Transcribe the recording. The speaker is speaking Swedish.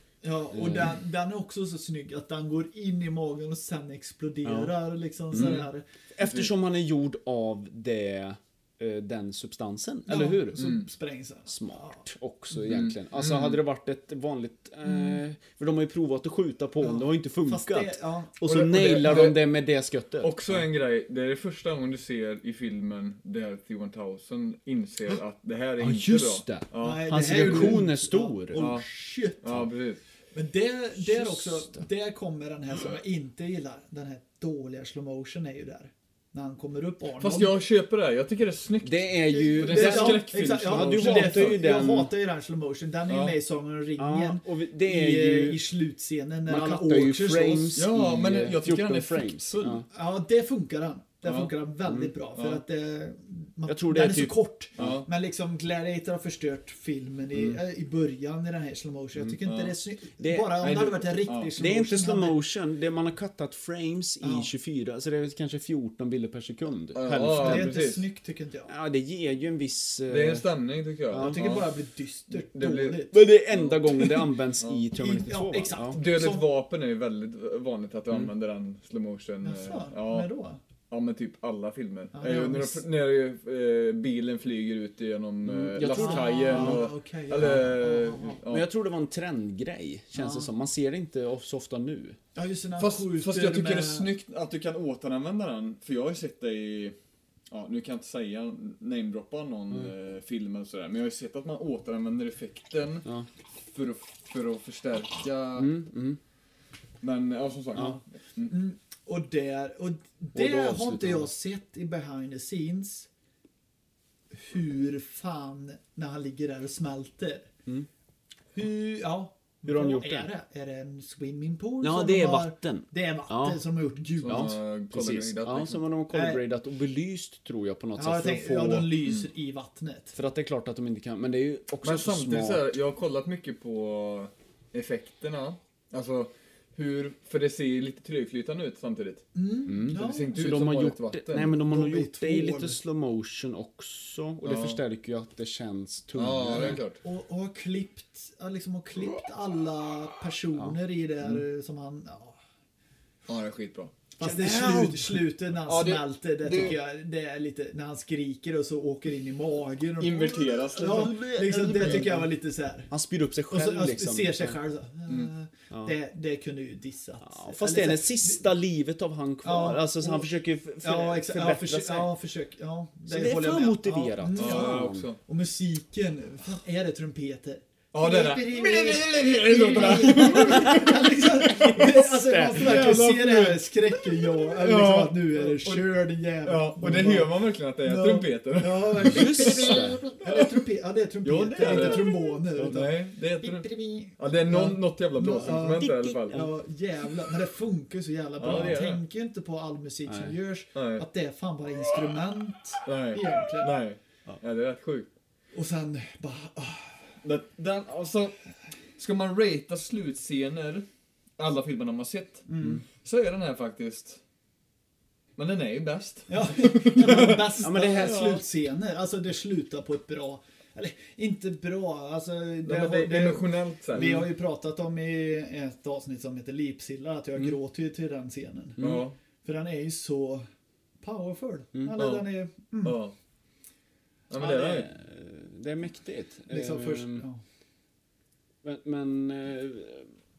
Ja, och Mm. den, den är också så snygg att den går in i magen och sen exploderar liksom Mm. sådär. Eftersom han är gjord av det, eh, den substansen, eller Ja, Mm. hur? Så Mm. sprängs den. Smart också egentligen. Alltså Mm. hade det varit ett vanligt... Eh, för de har ju provat att skjuta på honom, det har ju inte funkat. Fast det, ja. Och så Och det- och det- nailar och de det med det sköttet. Också en grej, det är det första gången du ser i filmen där T-1000 inser att det här är Ja, inte just bra. det. Ja, Nej, Hans det här reaktion gjorde- är stor. Ja, Ja. oh shit. ja precis. Men där, där Just också, där kommer den här som jag inte gillar. Den här dåliga slow motion är ju där. När han kommer upp Arnold. Fast jag köper det, här. jag tycker det är snyggt. Det är ju... Det är där- en skräckfilm exakt, slow Ja, motion. du Ja, du hatar ju hatar ju den. den. Jag hatar ju den slow motion. Den är ju Ja. med i Sagan om ringen. Ja, och vi- det är i, eh, ju... I slutscenen när Man alla kattar ju åker frames frames. Ja, i men eh, jag tycker han är 14 frames. flickfull. Ja. Ja, det funkar den. Där Ja. Mm. funkar den väldigt bra. För Ja. att det, man, Jag tror det den är är typ- så kort. Ja. Men liksom Gladiator har förstört filmen i, eh, i början i den här slow motion. Jag tycker inte det är snyggt. Det- Bara om nej, det hade Mm. det- varit en riktig ja. slow Det är inte slow hade- motion, det man har cuttat frames i Ja. 24, alltså det är kanske 14 bilder per sekund. Ja, Det Hälften. är ja. inte precis. snyggt tycker inte jag. Ja, det ger ju en viss... eh, Det är en stämning tycker jag. Jag tycker bara det blir dystert, Det blir- dåligt. Men det är enda gången det används i Terminator 2 Ja, va? exakt. Ja. Dödligt Som- vapen är ju väldigt vanligt att du Mm. använder den slow motion. eh, Jaså, ja, när då? ja, men typ alla filmer. Ja, Eh, ja, när visst. när eh, bilen flyger ut genom eh, jag tror- lastkajen Ah, och... okej, ja. eller... eh, Ja, ja, Men jag tror det var en trendgrej, känns det som. Man ser det inte så ofta nu. Ja, just när han Fast, skjuter fast jag tycker med... det är snyggt att du kan återanvända den, för jag har ju sett det i... Ja, nu kan jag inte säga, namedroppa någon Mm. eh, film eller sådär, men jag har ju sett att man återanvänder effekten Ja. för, att, för att förstärka... Mm, mm. Men ja, som sagt. Ja. Mm, och där, och det har inte avslutar han. jag sett i behind the scenes. Hur fan, när han ligger där och smälter. Hur, ja. Mm. Hur har vad de gjort är det? Är det en swimming pool? Ja, som det de är har- vatten. Det är vatten Ja. som har gjort gult. Ja, Ja, Precis. liksom. Ja, som har de colorgradat och belyst tror jag på något jag sätt för tänkte, att få... ja de lyser Mm. i vattnet. För att det är klart att de inte kan, men det är ju också Men så samtidigt smart. så här, jag har kollat mycket på effekterna. Alltså hur, för det ser ju lite trögflytande ut samtidigt. Mm, Ja. Det ser inte Så ut de typ som har bara gjort, ett vatten. nej men de har De nog är gjort det i tvål. lite slow motion också och det Ja. förstärker ju att det känns Ja, det tunnare. är klart. Och, och har klippt, ja, liksom har klippt alla personer i det här Mm. som han... Ja. Ja, det är skitbra. Fast det är slut, slutet när han Ja, det- smälter, det, det- tycker jag det är lite, när han skriker och så åker in i magen. Och, Inverteras Ja, liksom. liksom, det tycker jag var lite så här. Han spyr upp sig Och så själv och liksom. ser sig själv så. här, eh, Det, det kunde ju dissats. Ja, fast det Eller är det så här, sista livet av han kvar. Ja, alltså så han och- försöker f- för, Ja, exakt. förbättra Ja, försök, sig. ja, försök. Ja, Så det är håller jag fan med om. motiverat. Ja, mm, Ja, ja. jag också. Och musiken, fan är det trumpeter? Ja, det är Liksom, det- alltså, det. man får verkligen se det här skräcken, ja. Liksom Ja. att nu är det kör din jävel. Ja, och det hör man verkligen att det är Ja. trumpeter. Ja, verkligen. Just det. Ja, det är trumpeter, ja, det är Ja, trumpeter, det är inte det. tromboner. Utan... Nej, det är trum- Ja, det är någon, Ja. något jävla blåsinstrument där i alla fall. Ja, jävlar. Men det funkar så jävla bra. Ja, det Man gör det. tänker ju inte på all musik som Nej. görs, Nej. att det är fan bara instrument Nej. egentligen. Nej. Ja, det är rätt sjukt. Och sen bara... ah, Det- Den, alltså, ska man ratea slutscener, alla filmerna man sett, Mm. så är den här faktiskt... Men den är ju bäst. Ja, en av de bästa Ja, men det här- slutscener. Alltså det slutar på ett bra... Eller inte bra, alltså... Det, Ja, men har- det, det- är emotionellt så här. vi har ju pratat om i ett avsnitt som heter Lipsilla att jag Mm. gråter ju till den scenen. Ja, För den är ju så powerful. Eller Mm. Ja. den är ja. Ja, men Ja, det är det, den ju. är, det är mäktigt. liksom Eh, Ehm, först... Ja. Men, men eh,